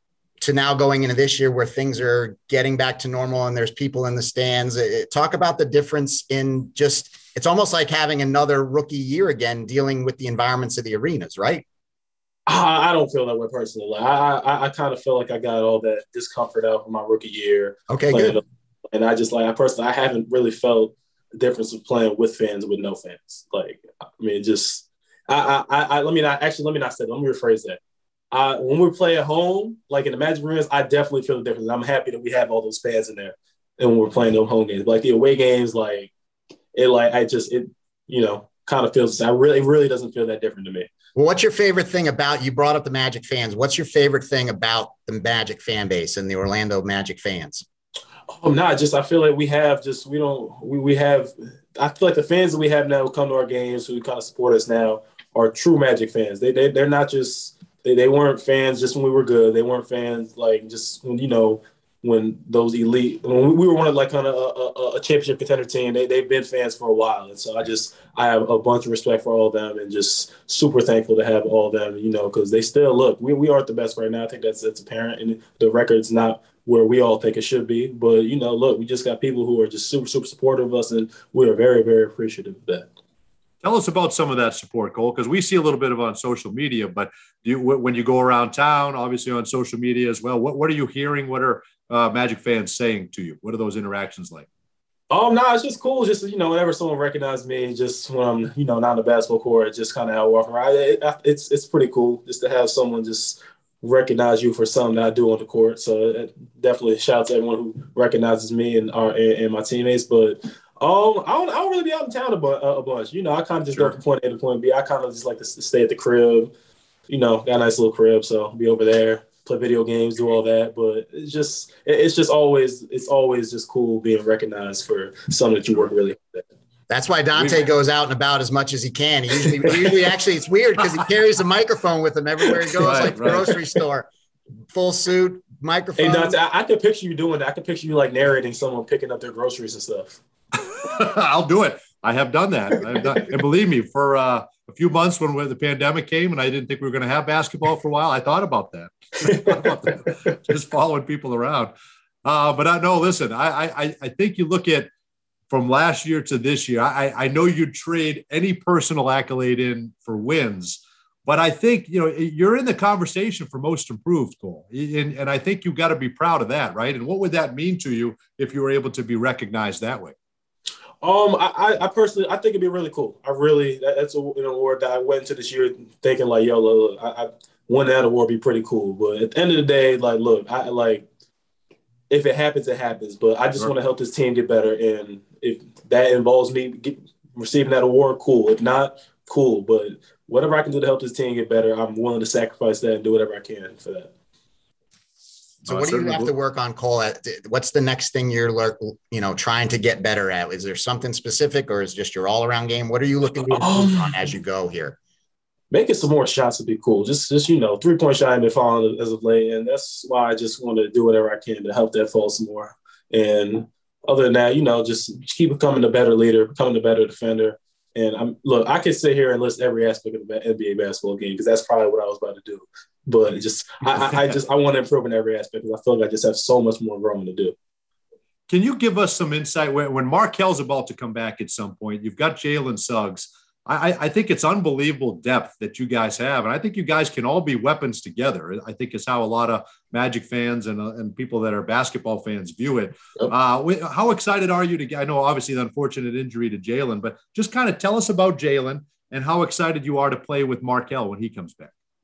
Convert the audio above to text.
to now going into this year where things are getting back to normal and there's people in the stands. Talk about the difference in just it's almost like having another rookie year again, dealing with the environments of the arenas, right? I don't feel that way personally. I I, I kind of feel like I got all that discomfort out from my rookie year. Okay, good. And I just like I personally I haven't really felt the difference of playing with fans with no fans. Like I mean, just I I, I let me not actually let me not say that. Let me rephrase that. Uh, when we play at home, like in the Magic Arenas, I definitely feel the difference. I'm happy that we have all those fans in there, and when we're playing those home games, like the away games, like it, like I just it, you know, kind of feels. I really, it really doesn't feel that different to me. Well, what's your favorite thing about you brought up the Magic fans? What's your favorite thing about the Magic fan base and the Orlando Magic fans? Oh, not just I feel like we have just we don't we, we have I feel like the fans that we have now who come to our games who kind of support us now are true Magic fans. They they they're not just they, they weren't fans just when we were good. They weren't fans like just when you know when those elite when we were one of like kind of a, a, uh, uh, uh, a, championship contender team they, they've been fans for a while. And so i just i have a bunch of respect for all of them and just super thankful to have all of them you know because they still look we, we aren't the best right now. I think that's that's apparent and the record's not where we all think it should be. But you know look we just got people who are just super super supportive of us and we are very very appreciative of that Tell us about some of that support, Cole, because we see a little bit of on social media. But you, when you go around town, obviously on social media as well, what, what are you hearing? What are uh, Magic fans saying to you? What are those interactions like? Um, no, it's just cool. Just you know, whenever someone recognizes me, just when I'm you know not in the basketball court, just kind of out walking around. It, it's it's pretty cool just to have someone just recognize you for something that I do on the court. So definitely shout out to everyone who recognizes me and our and, and my teammates. But um, I don't, I don't really be out in town a, bu- a bunch. You know, I kind of just sure. go from point A to point B. I kind of just like to stay at the crib. You know, got a nice little crib, so I'll be over there, play video games, do all that. But it's just, it's just always, it's always just cool being recognized for something that you work really hard at. That's why Dante goes out and about as much as he can. He usually, usually actually, it's weird because he carries a microphone with him everywhere he goes, right, like right. grocery store, full suit, microphone. Hey, Dante, I, I could picture you doing that. I could picture you like narrating someone picking up their groceries and stuff. I'll do it. I have done that. Done, and believe me, for uh, a few months when, when the pandemic came and I didn't think we were going to have basketball for a while, I thought about that. Just following people around. Uh, but I know, listen, I, I, I think you look at from last year to this year, I, I know you'd trade any personal accolade in for wins, but I think, you know, you're in the conversation for most improved, Cole. And, and I think you've got to be proud of that, right? And what would that mean to you if you were able to be recognized that way? Um, I, I personally, I think it'd be really cool. I really, that, that's a, an award that I went into this year thinking like, yo, look, I, I won that award, be pretty cool. But at the end of the day, like, look, I like, if it happens, it happens. But I just sure. want to help this team get better, and if that involves me get, receiving that award, cool. If not, cool. But whatever I can do to help this team get better, I'm willing to sacrifice that and do whatever I can for that. So what do you have to work on, Cole? At what's the next thing you're, you know, trying to get better at? Is there something specific, or is just your all-around game? What are you looking to um, on as you go here? Making some more shots would be cool. Just, just you know, three-point shot I've been falling as of late, and that's why I just want to do whatever I can to help that fall some more. And other than that, you know, just keep becoming a better leader, becoming a better defender. And I'm look, I could sit here and list every aspect of the NBA basketball game because that's probably what I was about to do. But just I, I just I want to improve in every aspect because I feel like I just have so much more growing to do. Can you give us some insight when, when Markelle's about to come back at some point? You've got Jalen Suggs. I, I, think it's unbelievable depth that you guys have, and I think you guys can all be weapons together. I think it's how a lot of Magic fans and, uh, and people that are basketball fans view it. Yep. Uh, how excited are you to get? I know obviously the unfortunate injury to Jalen, but just kind of tell us about Jalen and how excited you are to play with Markelle when he comes back.